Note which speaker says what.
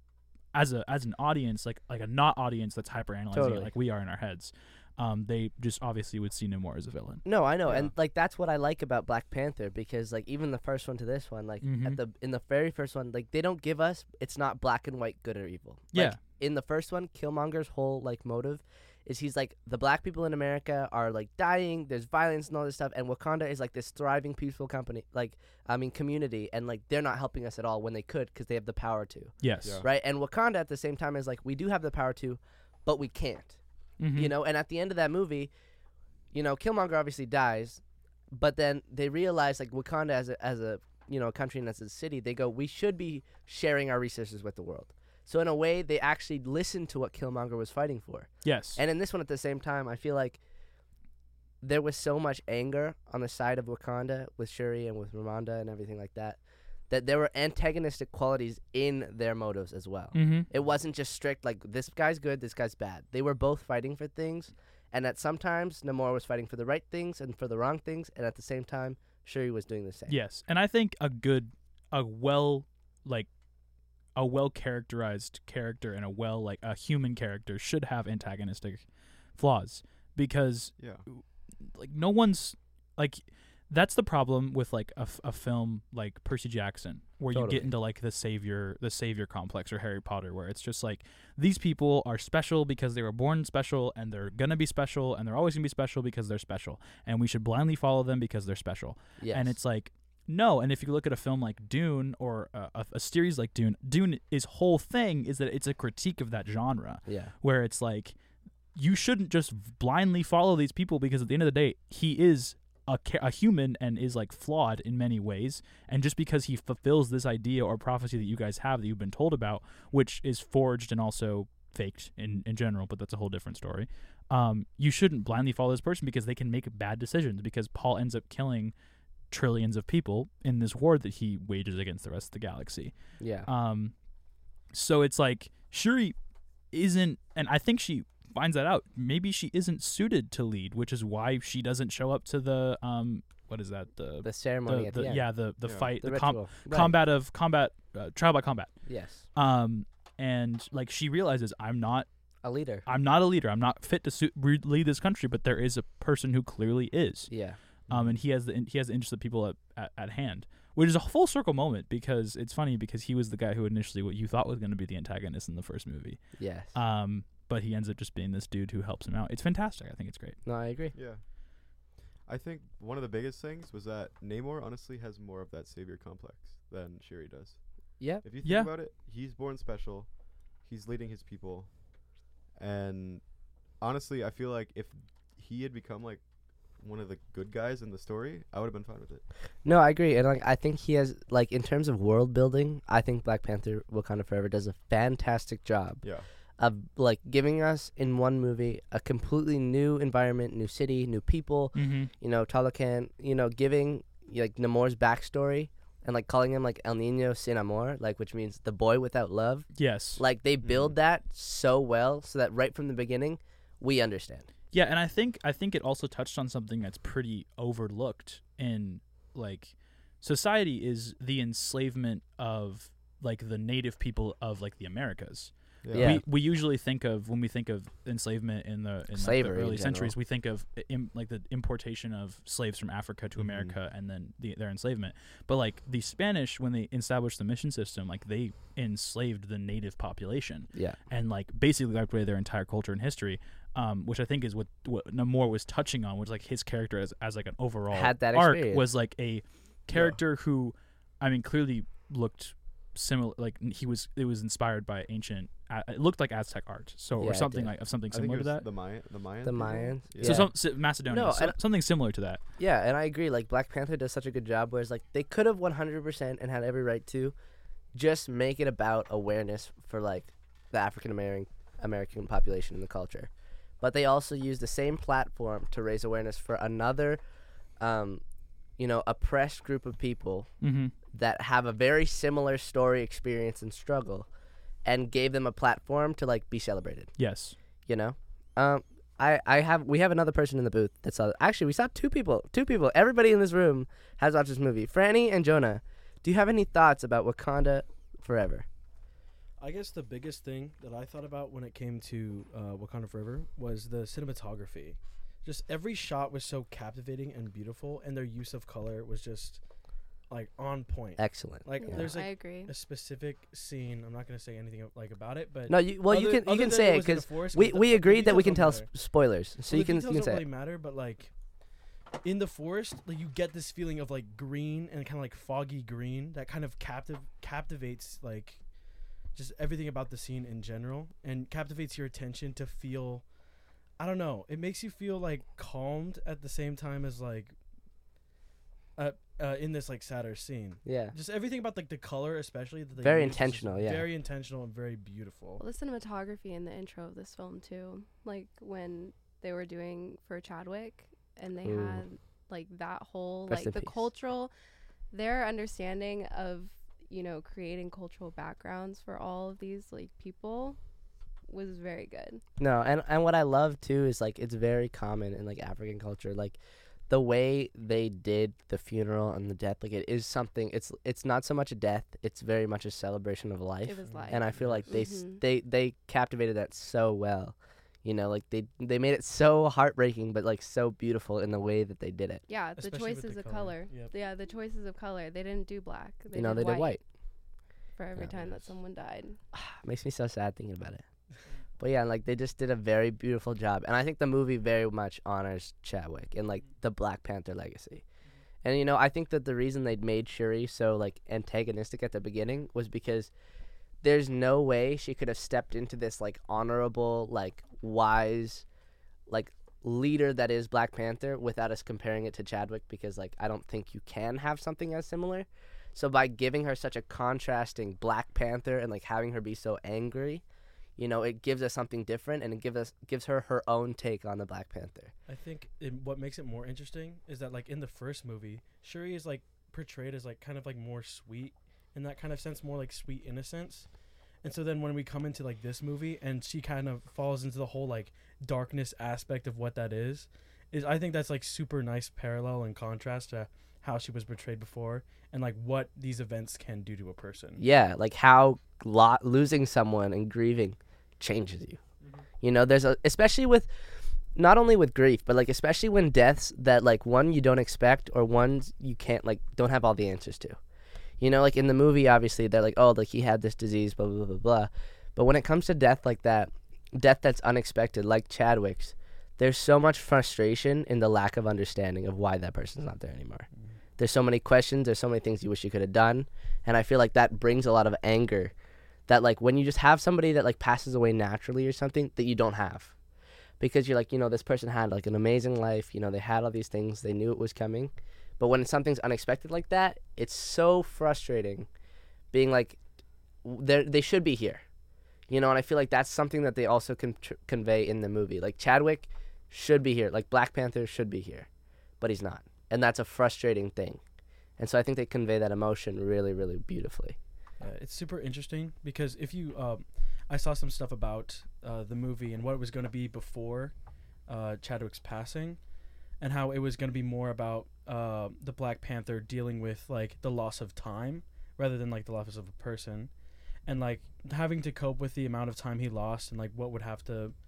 Speaker 1: as a as an audience like like a not audience that's hyper analyzing
Speaker 2: Totally.
Speaker 1: it like we are in our heads. Um, they just obviously would see no more as a villain.
Speaker 2: No, I know,
Speaker 3: Yeah.
Speaker 2: and like that's what I like about Black Panther because like even the first one to this one, like
Speaker 1: Mhm.
Speaker 2: at the in the very first one, like they don't give us it's not black and white, good or evil.
Speaker 1: Yeah.
Speaker 2: Like, in the first one, Killmonger's whole like motive is he's like the black people in America are like dying, there's violence and all this stuff, and Wakanda is like this thriving, peaceful company, like I mean community, and like they're not helping us at all when they could because they have the power to,
Speaker 1: Yes.
Speaker 4: Yeah.
Speaker 2: right? And Wakanda at the same time is like we do have the power to, but we can't
Speaker 1: Mhm.
Speaker 2: you know and at the end of that movie you know killmonger obviously dies but then they realize like wakanda as a, as a you know country and as a city they go we should be sharing our resources with the world so in a way they actually listened to what killmonger was fighting for
Speaker 1: Yes.
Speaker 2: and in this one at the same time i feel like there was so much anger on the side of wakanda with shuri and with ramonda and everything like that that there were antagonistic qualities in their motives as well
Speaker 1: mm-hmm.
Speaker 2: it wasn't just strict like this guy's good, this guy's bad. They were both fighting for things, and at sometimes Namor was fighting for the right things and for the wrong things, and at the same time Shuri was doing the same.
Speaker 1: Yes, and I think a good, a well, like, a well characterized character and a well like a human character should have antagonistic flaws because
Speaker 4: Yeah.
Speaker 1: like no one's like that's the problem with like a, f- a film like Percy Jackson where you
Speaker 2: Totally.
Speaker 1: get into like the savior the savior complex or Harry Potter where it's just like these people are special because they were born special and they're going to be special and they're always going to be special because they're special and we should blindly follow them because they're special
Speaker 2: Yes.
Speaker 1: and it's like no and if you look at a film like Dune or a, a, a series like Dune Dune is whole thing is that it's a critique of that genre
Speaker 2: yeah.
Speaker 1: where it's like you shouldn't just blindly follow these people because at the end of the day he is a, ca- a human and is like flawed in many ways and just because he fulfills this idea or prophecy that you guys have that you've been told about which is forged and also faked in, in general but that's a whole different story um, you shouldn't blindly follow this person because they can make bad decisions because paul ends up killing trillions of people in this war that he wages against the rest of the galaxy
Speaker 2: Yeah.
Speaker 1: um, so it's like Shuri isn't, and I think she finds that out. Maybe she isn't suited to lead, which is why she doesn't show up to the um, what is that the
Speaker 2: the ceremony
Speaker 1: the,
Speaker 2: at
Speaker 1: the-
Speaker 2: the, end.
Speaker 1: yeah the the
Speaker 4: Yeah.
Speaker 1: fight
Speaker 2: The,
Speaker 1: the, com-
Speaker 2: ritual. Right.
Speaker 1: combat of combat uh, trial by combat.
Speaker 2: Yes.
Speaker 1: Um, and like she realizes I'm not
Speaker 2: A leader.
Speaker 1: I'm not a leader. I'm not fit to su- re- lead this country, but there is a person who clearly is
Speaker 2: Yeah.
Speaker 1: um, and he has the he has the interest of people at, at, at hand, which is a full circle moment because it's funny because he was the guy who initially what you thought was going to be the antagonist in the first movie,
Speaker 2: Yes.
Speaker 1: um, but he ends up just being this dude who helps him out. It's fantastic. I think it's great.
Speaker 2: no, I agree.
Speaker 4: Yeah. I think one of the biggest things was that Namor honestly has more of that savior complex than Shuri does.
Speaker 2: Yeah.
Speaker 4: If you think
Speaker 1: Yeah.
Speaker 4: about it, he's born special. He's leading his people. And honestly, I feel like if he had become like one of the good guys in the story, I would have been fine with it.
Speaker 2: No, I agree. And like I think he has like in terms of world building, I think Black Panther Wakanda Forever does a fantastic job
Speaker 4: Yeah.
Speaker 2: of like giving us in one movie a completely new environment, new city, new people,
Speaker 1: Mm-hmm.
Speaker 2: you know, Talocan, you know, giving like Namor's backstory and like calling him like El Nino Sin Amor, like which means the boy without love.
Speaker 1: Yes.
Speaker 2: Like they build
Speaker 4: Mhm.
Speaker 2: that so well so that right from the beginning we understand.
Speaker 1: Yeah, and I think I think it also touched on something that's pretty overlooked in like society is the enslavement of like the native people of like the Americas.
Speaker 2: Yeah.
Speaker 1: we, we usually think of when we think of enslavement in the in like, the
Speaker 2: Slavery in
Speaker 1: early
Speaker 2: general.
Speaker 1: centuries, we think of i- im, like the importation of slaves from Africa to
Speaker 2: Mm-hmm.
Speaker 4: Mhm.
Speaker 1: America and then the, their enslavement. But like the Spanish, when they established the mission system, like they enslaved the native population
Speaker 2: Yeah.
Speaker 1: and like basically wiped away their entire culture and history. Um, which I think is what, what Namor was touching on, which like his character as, as like an overall
Speaker 2: Had that
Speaker 1: arc
Speaker 2: experience.
Speaker 1: was like a character who I mean, clearly looked similar. Like n- he was, it was inspired by ancient. A- It looked like Aztec art, so
Speaker 2: Yeah,
Speaker 1: or
Speaker 2: it
Speaker 1: something
Speaker 2: did.
Speaker 1: like of something
Speaker 4: I think
Speaker 1: similar
Speaker 4: it
Speaker 1: to
Speaker 4: was
Speaker 1: that.
Speaker 4: the Maya, the Mayan,
Speaker 2: The
Speaker 4: people?
Speaker 2: Mayans.
Speaker 4: Yeah.
Speaker 1: So, some, so Macedonia,
Speaker 2: No,
Speaker 1: so-
Speaker 2: and-
Speaker 1: something similar to that.
Speaker 2: Yeah, and I agree. Like Black Panther does such a good job, whereas like they could have 100% and had every right to, just make it about awareness for like the African American American population in the culture, but they also use the same platform to raise awareness for another, um, you know, oppressed group of people
Speaker 1: Mm-hmm.
Speaker 2: that have a very similar story, experience, and struggle, and gave them a platform to like be celebrated
Speaker 1: Yes.
Speaker 2: you know um i i have we have another person in the booth that saw actually we saw two people two people everybody in this room has watched this movie franny and jonah do you have any thoughts about wakanda forever
Speaker 3: I guess the biggest thing that I thought about when it came to uh, Wakanda Forever was the cinematography. Just every shot was so captivating and beautiful, and their use of color was just like on point.
Speaker 2: excellent
Speaker 3: Like
Speaker 2: Yeah.
Speaker 3: there's
Speaker 5: I
Speaker 3: like
Speaker 5: agree.
Speaker 3: a specific scene. I'm not gonna say anything like about it, but
Speaker 2: no you well you
Speaker 3: other-
Speaker 2: can you
Speaker 3: other
Speaker 2: can
Speaker 3: than
Speaker 2: say it
Speaker 3: was in the
Speaker 2: because
Speaker 3: forest,
Speaker 2: we
Speaker 3: the-
Speaker 2: we
Speaker 3: the
Speaker 2: agreed that we can
Speaker 3: details
Speaker 2: tell
Speaker 3: don't matter.
Speaker 2: s- spoilers so
Speaker 3: Well,
Speaker 2: you
Speaker 3: the
Speaker 2: can you can
Speaker 3: details don't
Speaker 2: say
Speaker 3: really
Speaker 2: it.
Speaker 3: matter, but like in the forest, like you get this feeling of like green and kind of like foggy green that kind of captive captivates like just everything about the scene in general and captivates your attention to feel I don't know, it makes you feel like calmed at the same time as like uh, uh in this like sadder scene.
Speaker 2: yeah
Speaker 3: Just everything about like the color especially that they
Speaker 2: Very
Speaker 3: use is just
Speaker 2: intentional, yeah.
Speaker 3: Very intentional and very beautiful.
Speaker 5: Well, the cinematography in the intro of this film too, like when they were doing for Chadwick, and they
Speaker 2: Ooh.
Speaker 5: had like that whole
Speaker 2: Rest in
Speaker 5: like the
Speaker 2: peace.
Speaker 5: cultural, their understanding of you know creating cultural backgrounds for all of these like people was very good.
Speaker 2: No, and and what I love too is like it's very common in like African culture, like the way they did the funeral and the death, like it is something. It's it's not so much a death; it's very much a celebration of life.
Speaker 5: It was live.
Speaker 2: and I feel like they s
Speaker 5: Mhm.
Speaker 2: they they captivated that so well, you know, like they they made it so heartbreaking, but like so beautiful in the way that they did it.
Speaker 5: yeah, the
Speaker 3: Especially with
Speaker 5: choices
Speaker 3: the
Speaker 5: of
Speaker 3: color.
Speaker 5: color.
Speaker 3: Yep.
Speaker 5: Yeah, the choices of color. They didn't do black. They
Speaker 2: you know,
Speaker 5: did
Speaker 2: they
Speaker 5: white
Speaker 2: did white.
Speaker 5: for every
Speaker 2: Yeah.
Speaker 5: time that someone died.
Speaker 2: makes me so sad thinking about it. But yeah, like they just did a very beautiful job, and I think the movie very much honors Chadwick and like the Black Panther legacy. And you know, I think that the reason they'd made Shuri so like antagonistic at the beginning was because there's no way she could have stepped into this like honorable, like wise, like leader that is Black Panther without us comparing it to Chadwick because like I don't think you can have something as similar. So by giving her such a contrasting Black Panther and like having her be so angry, you know, it gives us something different and it gives us gives her her own take on the Black Panther.
Speaker 3: I think it, what makes it more interesting is that like in the first movie, Shuri is like portrayed as like kind of like more sweet in that kind of sense, more like sweet innocence. And so then when we come into like this movie and she kind of falls into the whole like darkness aspect of what that is, is I think that's like super nice parallel and contrast to how she was portrayed before and like what these events can do to a person.
Speaker 2: Yeah, like how lo- losing someone and grieving changes you. You know, there's a especially with not only with grief, but like especially when deaths that like one you don't expect or ones you can't like don't have all the answers to. You know, like in the movie, obviously they're like, oh, like he had this disease, blah blah blah blah. blah. But when it comes to death like that, death that's unexpected, like Chadwick's, there's so much frustration in the lack of understanding of why that person's not there anymore. There's so many questions. There's so many things you wish you could have done, and I feel like that brings a lot of anger. That like when you just have somebody that like passes away naturally or something that you don't have because you're like, you know, this person had like an amazing life. You know, they had all these things. They knew it was coming. But when something's unexpected like that, it's so frustrating being like, they they should be here. You know, and I feel like that's something that they also con- tr- convey in the movie. Like, Chadwick should be here. Like, Black Panther should be here, but he's not. And that's a frustrating thing. And so I think they convey that emotion really, really beautifully.
Speaker 3: Yeah, Uh, it's super interesting because if you, um, I saw some stuff about uh, the movie and what it was going to be before uh, Chadwick's passing, and how it was going to be more about uh, the Black Panther dealing with like the loss of time rather than like the loss of a person, and like having to cope with the amount of time he lost and like what would have to,